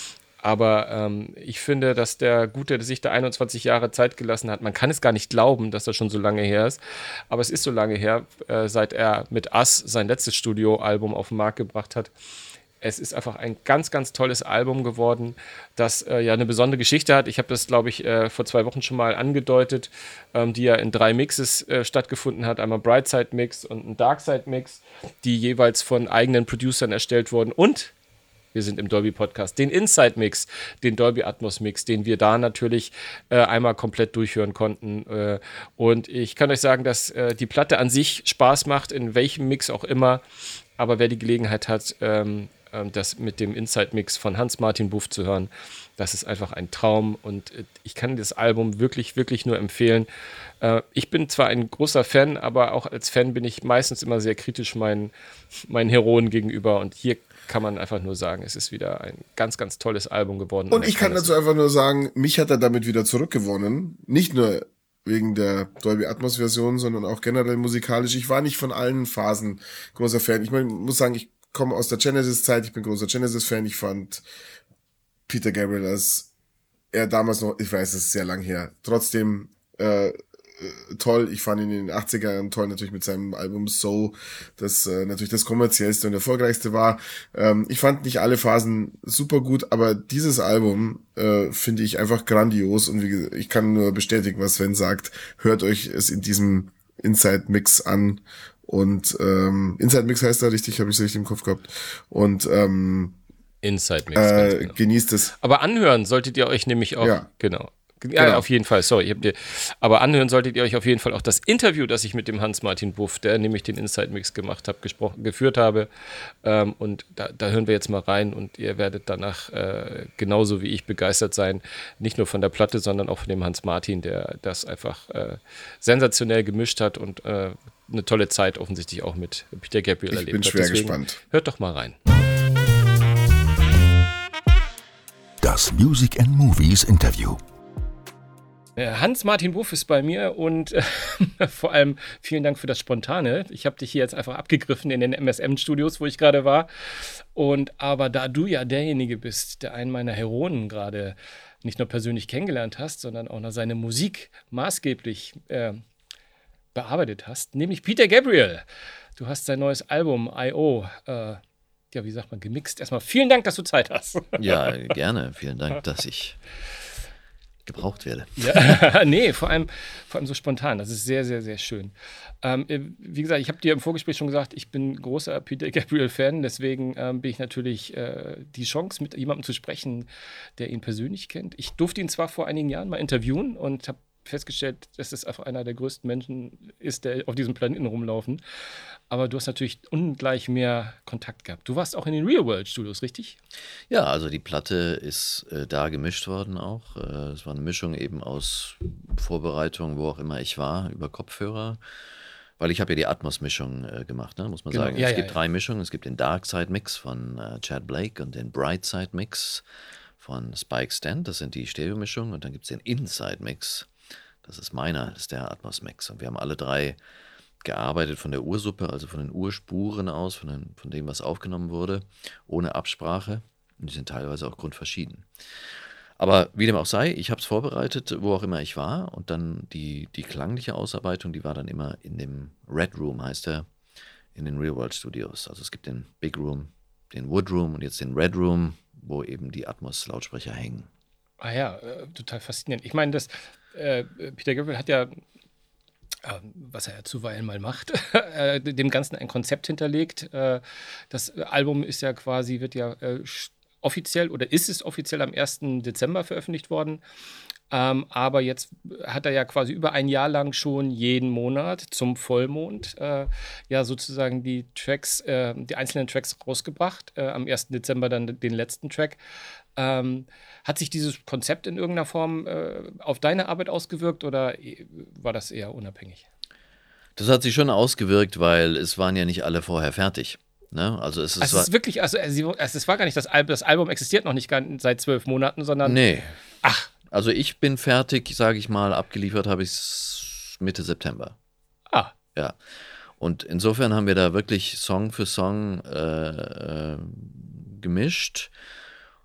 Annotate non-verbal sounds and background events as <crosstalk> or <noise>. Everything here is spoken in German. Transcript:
Aber ähm, ich finde, dass der Gute sich da 21 Jahre Zeit gelassen hat. Man kann es gar nicht glauben, dass das schon so lange her ist. Aber es ist so lange her, äh, seit er mit Us sein letztes Studioalbum auf den Markt gebracht hat. Es ist einfach ein ganz, ganz tolles Album geworden, das äh, ja eine besondere Geschichte hat. Ich habe das, glaube ich, äh, vor zwei Wochen schon mal angedeutet, ähm, die ja in drei Mixes äh, stattgefunden hat. Einmal Brightside Mix und ein Darkside Mix, die jeweils von eigenen Producern erstellt wurden. Und wir sind im Dolby Podcast, den Inside Mix, den Dolby Atmos Mix, den wir da natürlich äh, einmal komplett durchhören konnten. Äh, und ich kann euch sagen, dass äh, die Platte an sich Spaß macht, in welchem Mix auch immer. Aber wer die Gelegenheit hat, ähm, das mit dem Inside Mix von Hans-Martin Buff zu hören, das ist einfach ein Traum. Und äh, ich kann das Album wirklich, wirklich nur empfehlen. Äh, ich bin zwar ein großer Fan, aber auch als Fan bin ich meistens immer sehr kritisch meinen, meinen Heroen gegenüber. Und hier kann man einfach nur sagen, es ist wieder ein ganz, ganz tolles Album geworden. Und er ich kann das dazu einfach nur sagen, mich hat er damit wieder zurückgewonnen. Nicht nur wegen der Dolby Atmos Version, sondern auch generell musikalisch. Ich war nicht von allen Phasen großer Fan. Ich meine, ich muss sagen, ich komme aus der Genesis Zeit, ich bin großer Genesis Fan. Ich fand Peter Gabriel als er damals noch, ich weiß, es ist sehr lang her, trotzdem äh, äh, toll. Ich fand ihn in den 80er Jahren toll, natürlich mit seinem Album So, das äh, natürlich das kommerziellste und erfolgreichste war. Ähm, ich fand nicht alle Phasen super gut, aber dieses Album äh, finde ich einfach grandios und wie ich kann nur bestätigen, was Sven sagt. Hört euch es in diesem Inside Mix an und ähm, Inside Mix heißt er richtig, habe ich es richtig im Kopf gehabt und ähm, Inside Mix. äh, genau. genießt es. Aber anhören solltet ihr euch nämlich auch, Ja. genau. Ja, Genau. auf jeden Fall, sorry. Ich hab dir, aber anhören solltet ihr euch auf jeden Fall auch das Interview, das ich mit dem Hans-Martin Buff, der nämlich den Inside Mix gemacht habe, gesprochen, geführt habe. Ähm, und da, da hören wir jetzt mal rein und ihr werdet danach äh, genauso wie ich begeistert sein. Nicht nur von der Platte, sondern auch von dem Hans-Martin, der das einfach äh, sensationell gemischt hat und äh, eine tolle Zeit offensichtlich auch mit Peter Gabriel Ich erlebt bin hat. schwer gespannt. Hört doch mal rein. Das Music and Movies Interview. Äh, Hans-Martin Wuff ist bei mir und äh, <laughs> vor allem vielen Dank für das Spontane. Ich habe dich hier jetzt einfach abgegriffen in den MSM-Studios, wo ich gerade war. Und aber da du ja derjenige bist, der einen meiner Heroen gerade nicht nur persönlich kennengelernt hast, sondern auch noch seine Musik maßgeblich äh, bearbeitet hast, nämlich Peter Gabriel. Du hast sein neues Album I.O. Äh, ja, wie sagt man, gemixt. Erstmal vielen Dank, dass du Zeit hast. Ja, gerne. Vielen Dank, dass ich gebraucht werde. Ja, <laughs> nee, vor allem, vor allem so spontan. Das ist sehr, sehr, sehr schön. Ähm, äh, wie gesagt, ich habe dir im Vorgespräch schon gesagt, ich bin großer Peter Gabriel-Fan, deswegen ähm, bin ich natürlich äh, die Chance, mit jemandem zu sprechen, der ihn persönlich kennt. Ich durfte ihn zwar vor einigen Jahren mal interviewen und habe festgestellt, dass es einfach einer der größten Menschen ist, der auf diesem Planeten rumlaufen. Aber du hast natürlich ungleich mehr Kontakt gehabt. Du warst auch in den Real World Studios, richtig? Ja, also die Platte ist äh, da gemischt worden auch. Äh, es war eine Mischung eben aus Vorbereitung, wo auch immer ich war, über Kopfhörer. Weil ich habe ja die Atmos-Mischung äh, gemacht, ne? muss man Genau. sagen. Ja, es ja, gibt ja. drei Mischungen. Es gibt den Dark Side Mix von äh, Chad Blake und den Bright Side Mix von Spike Stent. Das sind die Stereo-Mischungen. Und dann gibt es den Inside Mix. Das ist meiner, das ist der Atmos Mix. Und wir haben alle drei gearbeitet von der Ursuppe, also von den Urspuren aus, von, den, von dem, was aufgenommen wurde, ohne Absprache. Und die sind teilweise auch grundverschieden. Aber wie dem auch sei, ich habe es vorbereitet, wo auch immer ich war. Und dann die, die klangliche Ausarbeitung, die war dann immer in dem Red Room, heißt er, in den Real World Studios. Also es gibt den Big Room, den Wood Room und jetzt den Red Room, wo eben die Atmos-Lautsprecher hängen. Ah ja, äh, total faszinierend. Ich meine, das äh, Peter Gabriel hat ja, äh, was er ja zuweilen mal macht, <laughs> äh, dem Ganzen ein Konzept hinterlegt. Äh, das Album ist ja quasi, wird ja offiziell oder ist es offiziell am 1. Dezember veröffentlicht worden. Ähm, aber jetzt hat er ja quasi über ein Jahr lang schon jeden Monat zum Vollmond äh, ja sozusagen die Tracks, äh, die einzelnen Tracks rausgebracht. Äh, am 1. Dezember dann den letzten Track. Ähm, hat sich dieses Konzept in irgendeiner Form äh, auf deine Arbeit ausgewirkt oder äh, war das eher unabhängig? Das hat sich schon ausgewirkt, weil es waren ja nicht alle vorher fertig. Ne? Also es ist, Also es ist wirklich, also es es- es war gar nicht das Album, das Album existiert noch nicht gar, seit zwölf Monaten, sondern Nee. ach, Also ich bin fertig, sage ich mal, abgeliefert habe ich es Mitte September. ah, Ja. Und insofern haben wir da wirklich Song für Song äh, äh, gemischt.